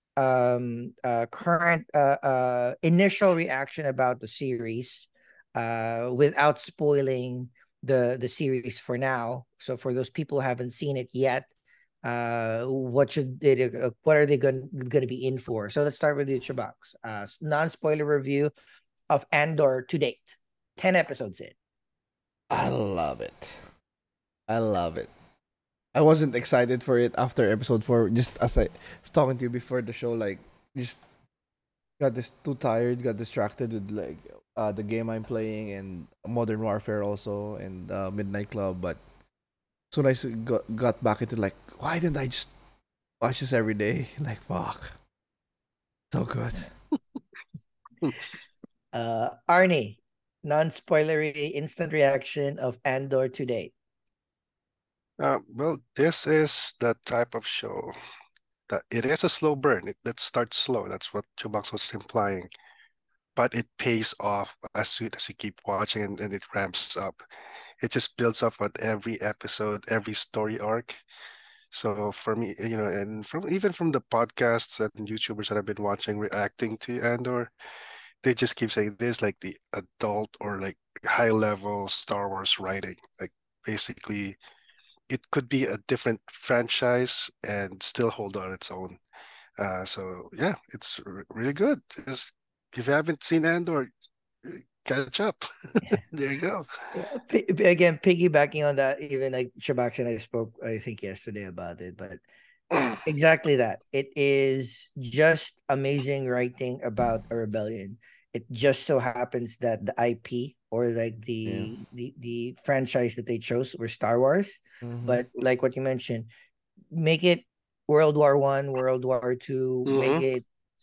um uh current uh uh initial reaction about the series uh without spoiling the the series for now so for those people who haven't seen it yet uh what should they do what are they going to be in for so let's start with the Chabox. uh non-spoiler review of andor to date 10 episodes in I love it. I love it. I wasn't excited for it after episode four. Just as I was talking to you before the show, like just got this too tired, got distracted with like uh, the game I'm playing and Modern Warfare also and uh, Midnight Club. But soon I got got back into like, why didn't I just watch this every day? Like fuck, so good. uh Arnie, non-spoilery instant reaction of Andor to date. Uh, well, this is the type of show that it is a slow burn. It that starts slow. That's what Chubax was implying. But it pays off as soon as you keep watching and, and it ramps up. It just builds up on every episode, every story arc. So for me, you know, and from even from the podcasts and YouTubers that I've been watching reacting to Andor, they just keep saying this like the adult or like high level Star Wars writing. Like basically it could be a different franchise and still hold on its own. Uh, so yeah, it's really good. Just, if you haven't seen Andor, catch up. there you go. Again, piggybacking on that, even like Shabak and I spoke, I think yesterday about it, but exactly that. It is just amazing writing about a rebellion. It just so happens that the IP or like the yeah. the, the franchise that they chose were Star Wars. Mm-hmm. But like what you mentioned, make it World War One, World War 2 mm-hmm. make it